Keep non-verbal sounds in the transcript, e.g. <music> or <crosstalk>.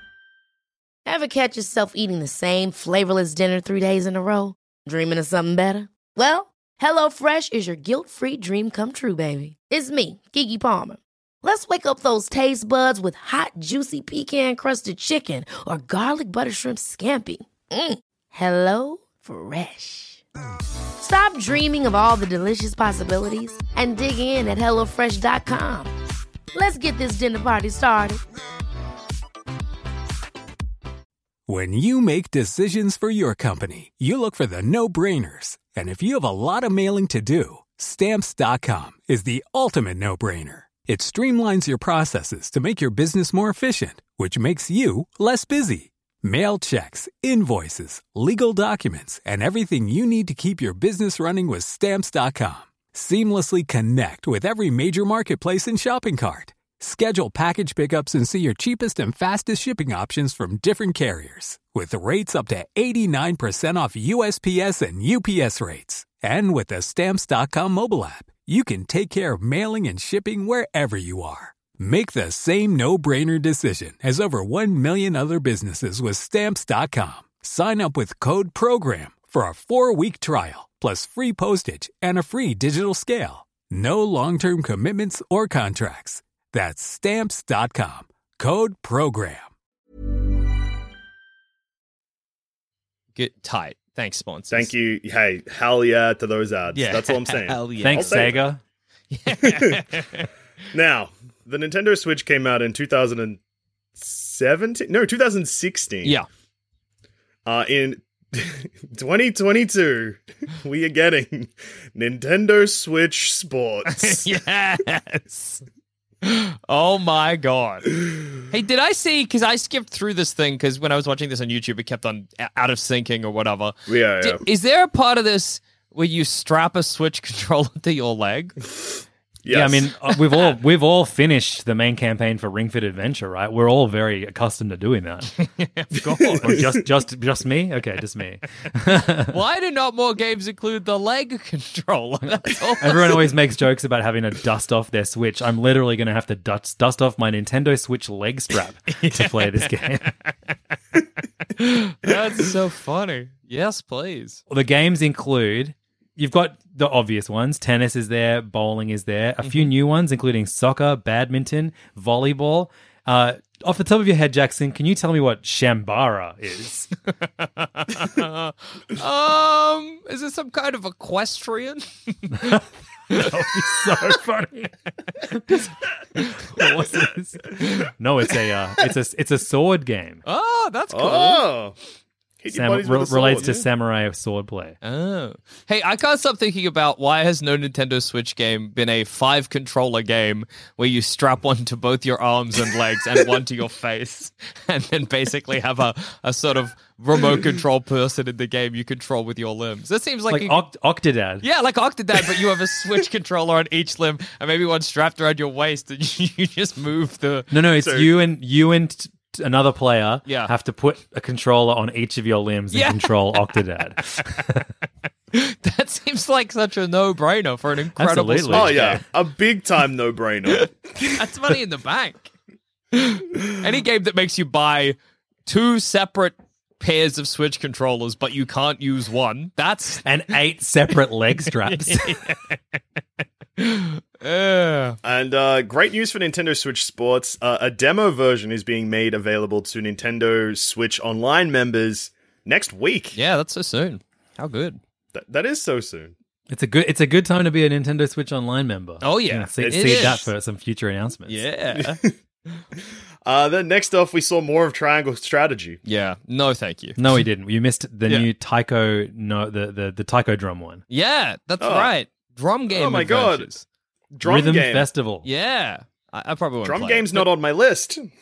Ever catch yourself eating the same flavorless dinner three days in a row? Dreaming of something better? Well, HelloFresh is your guilt free dream come true, baby. It's me, Kiki Palmer. Let's wake up those taste buds with hot, juicy pecan crusted chicken or garlic butter shrimp scampi. Mm. Hello Fresh. Stop dreaming of all the delicious possibilities and dig in at HelloFresh.com. Let's get this dinner party started. When you make decisions for your company, you look for the no brainers. And if you have a lot of mailing to do, stamps.com is the ultimate no brainer. It streamlines your processes to make your business more efficient, which makes you less busy. Mail checks, invoices, legal documents, and everything you need to keep your business running with stamps.com. Seamlessly connect with every major marketplace and shopping cart. Schedule package pickups and see your cheapest and fastest shipping options from different carriers. With rates up to 89% off USPS and UPS rates. And with the Stamps.com mobile app, you can take care of mailing and shipping wherever you are. Make the same no brainer decision as over 1 million other businesses with Stamps.com. Sign up with Code Program for a four week trial, plus free postage and a free digital scale. No long term commitments or contracts. That's stamps.com. Code program. Get tight. Thanks, sponsors. Thank you. Hey, hell yeah to those ads. That's all <laughs> I'm saying. Hell yeah. Thanks, I'll say Sega. Now, the Nintendo Switch came out in 2017. No, 2016. Yeah. Uh, in <laughs> 2022, <laughs> we are getting Nintendo Switch Sports. <laughs> yes. Oh my god. Hey, did I see? Because I skipped through this thing because when I was watching this on YouTube, it kept on o- out of syncing or whatever. Yeah, Di- yeah. is there a part of this where you strap a Switch <laughs> controller to your leg? <laughs> Yeah, I Yes. <laughs> mean, uh, we've all we've all finished the main campaign for Ring Fit Adventure, right? We're all very accustomed to <laughs> doing that. of course. Or just just just me? Okay, just me. Why do not more games include the leg <laughs> controller? That's all. Everyone always makes jokes about having to dust off their Switch. I'm literally going to have to dust dust off my Nintendo Switch <laughs> leg strap to play this game. That's so funny. Yes, please. Well, the games include you've got the obvious ones tennis is there bowling is there a Mm-hmm. few new ones including soccer badminton volleyball uh, off the top of your head jackson can you tell me what <laughs> shambara is <laughs> um, is this some kind of equestrian? so funny what was this? no it's a uh, it's a it's a sword game Oh, that's cool. oh. Hit your Sam- buddies with re- a sword. relates to samurai sword play Oh. Hey, I can't stop thinking about why has no Nintendo Switch game been a five controller game where you strap <laughs> one to both your arms and legs and one to your face <laughs> and then basically have a, a sort of remote control person in the game you control with your limbs. That seems like, like you- Oct- octodad yeah, like Octodad, but you have a Switch <laughs> controller on each limb and maybe one strapped around your waist and <laughs> you just move the No, no, it's you and you and t- t- another player Yeah. have to put a controller on each of your limbs and Yeah. <laughs> control Octodad. That seems like such a no-brainer for an incredible Absolutely. Oh, Switch game. yeah. A big time no brainer. That's money in the bank. Any game that makes you buy two separate pairs of Switch controllers, but you can't use one, that's. and eight separate <laughs> leg straps. Uh, And uh, great news for Nintendo Switch Sports. Uh, a demo version is being made available to Nintendo Switch Online members next week. yeah, that's so soon. How good. Th- that is so soon. it's a good it's a good time to be a Nintendo Switch Online member. Oh, yeah. You can see, It see is. that for some future announcements. Yeah. Uh, then next off, we saw more of Triangle Strategy. <laughs> yeah. No, thank you. No, we didn't. You missed the Yeah. new Taiko no the, the the Taiko drum one. Yeah, that's Oh. right. Drum game. my God. adventures. Drum Rhythm game. Festival. Yeah. I, I probably won't Drum play game's it. not on my list.